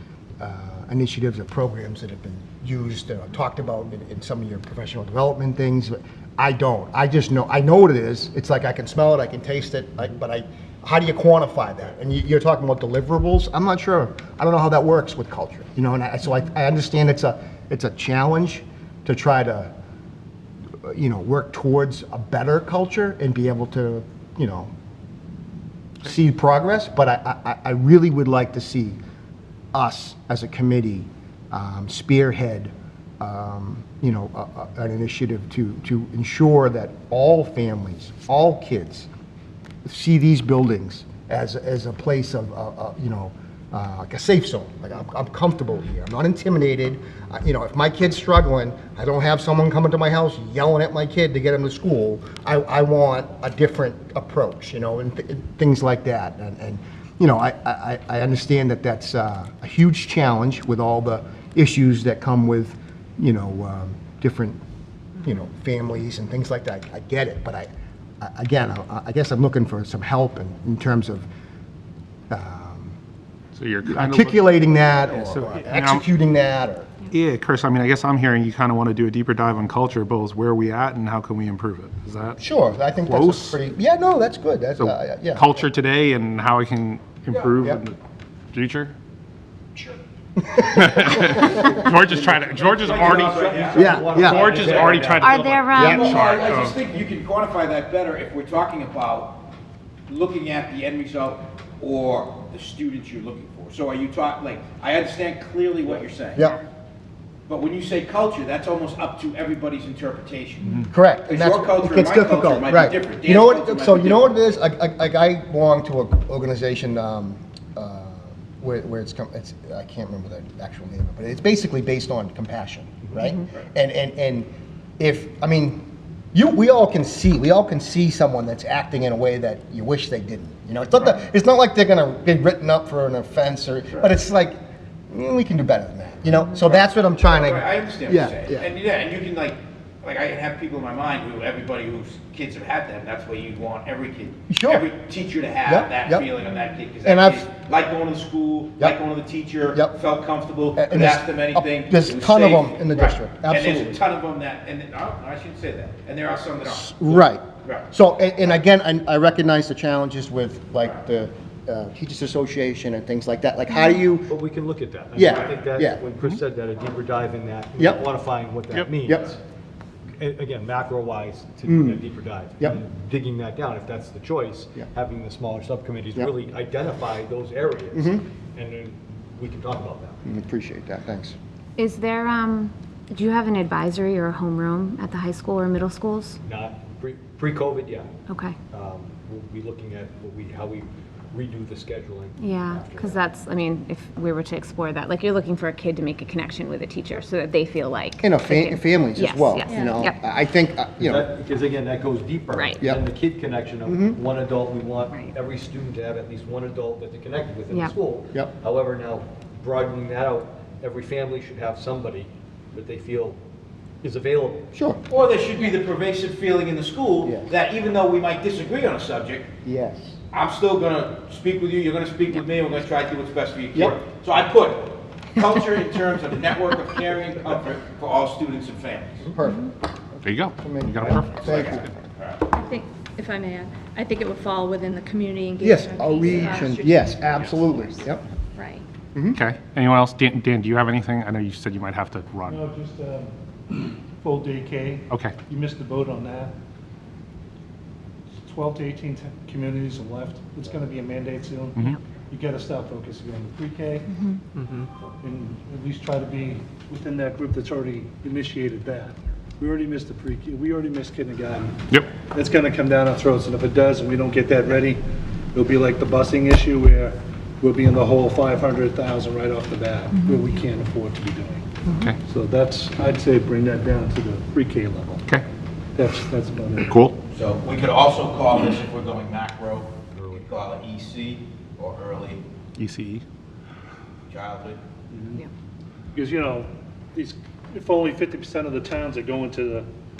uh, initiatives or programs that have been used or talked about in, in some of your professional development things. But I don't. I just know, I know what it is. It's like I can smell it, I can taste it, I, but I, how do you quantify that? And you, you're talking about deliverables. I'm not sure. I don't know how that works with culture, you know, and I, so I, I understand it's a, it's a challenge to try to you know, work towards a better culture and be able to, you know, see progress. But I, I, I really would like to see us as a committee um, spearhead, um, you know, a, a- an initiative to, to ensure that all families, all kids, see these buildings as, as a place of, uh, uh, you know, uh, like a safe zone. Like I'm, I'm comfortable here. I'm not intimidated. I, you know, if my kid's struggling, I don't have someone coming to my house yelling at my kid to get him to school. I, I want a different approach, you know, and, th- and things like that. And, and you know, I, I, I I understand that that's uh, a huge challenge with all the issues that come with, you know, um, different you know, families and things like that. I get it, but I, I- again, I I guess I'm looking for some help in, in terms of So you're kind of. articulating that or so, or you know, executing that or. Yeah, Chris, I mean, I guess I'm hearing you kind of want to do a deeper dive on culture, both as where are we at and how can we improve it? Is that? Sure, I think that's Close. a pretty, yeah, no, that's good, that's, So uh, yeah. culture today and how I can improve yeah. in the future? Sure. George is trying to, George is already, Yeah, George yeah. is already trying to. Are build a there, depth um, chart I I just of- think you can quantify that better if we're talking about looking at the end result or the students you're looking for. So are you talking, like, I understand clearly what you're saying. Yeah, But when you say culture, that's almost up to everybody's interpretation. correct. and Because your that's- it culture and gets my culture difficult, might right. be different. You know Dan's culture what, might so be you know what it different. is, I, I- like, I belong to an organization, um, uh, where, where it's, com- it's, I can't remember the actual name, of it, but it's basically based on compassion, right? And, and, and if, I mean, you, we all can see, we all can see someone that's acting in a way that you wish they didn't. You know, it's not, that, it's not like they're gonna get written up for an offense or, but it's like, mm, we can do better than that, you know? So that's what I'm trying to. Right, I understand what Yeah, you're saying. yeah. And, yeah, and you can like, like I have people in my mind who, everybody whose kids have had them, that's why you want every kid, Sure. every teacher to Yep, have that yep. feeling on that kid. 'cause And that I've- kid Liked going to the school, Yep. liked going to the teacher, Yep. felt comfortable, A- and could there's ask them a- anything. there's it a was ton of safe. them in the Right. district, And absolutely. there's a ton of them that, and, then- no, I shouldn't say that, and there are some that aren't. Right. Right. So, a- and again, I I recognize the challenges with like the uh, Teachers Association and things like that. Like, how do you, But we can look at that. I mean, Yeah, I think yeah. Mm-hmm. that, when Chris said that, a deeper dive in that, and Yep. quantifying what Yep. that means. Yep. Mm. A- Again, macro-wise, to do a deeper dive. Yep. and Digging that down, if that's the choice, Yep. having the smaller subcommittees Yep. Mm-hmm. really identify those areas. And then we can talk about that. Mm, appreciate that, thanks. Is there, um, do you have an advisory or a homeroom at the high school or middle schools? Not pre- pre-COVID, yeah. Okay, Um, We'll be looking at what we, how we redo the scheduling. yeah, because that's, I mean, if we were to explore that, like, you're looking for a kid to make a connection with a teacher so that they feel like. And a they fa- can- families as Yes, well, yes, you know? yep. I I think, uh, you know, That- Because again, that goes deeper. Right. Yep. Than the kid connection of one adult, we Right. want every student to have at least one adult that they're connected with in the Yep. school. Yep. However, now broadening that out, every family should have somebody that they feel is available. sure. Or there should be the pervasive feeling in the Yeah. school that even though we might disagree on a subject, Yes. I'm still gonna speak with you, you're gonna speak with me, we're gonna try to do what's best for your Yep. kid. So I put culture in terms of a network of caring and comfort for all students and families. Perfect. There you go. You got it perfect. Thank you. I think, if I may add, I think it would fall within the community engagement. Yes, piece I'll reach of and, strategic yes, absolutely, course. yep. Right. Mm-hmm. Okay. Anyone else? Dan, Dan, do you have anything? I know you said you might have to run. No, just um, full day K. Okay. You missed the boat on that. 12 to 18 t- communities have left. It's going to be a mandate soon. You got to stop focusing on the pre-K and at least try to be within that group that's already initiated that. We already missed the pre-K, we already missed kindergarten. Yep. It's going to come down our throats, and if it does, and we don't get that ready, it'll be like the busing issue where we'll be in the hole 500,000 right off the bat, where we can't afford to be doing. Okay. So that's, I'd say bring that down to the pre-K level. Okay. That's, that's about it. Cool. So we could also call this, if we're going macro, we could call it EC or early ECE. childhood. Because, you know, these, if only fifty percent of the towns are going to the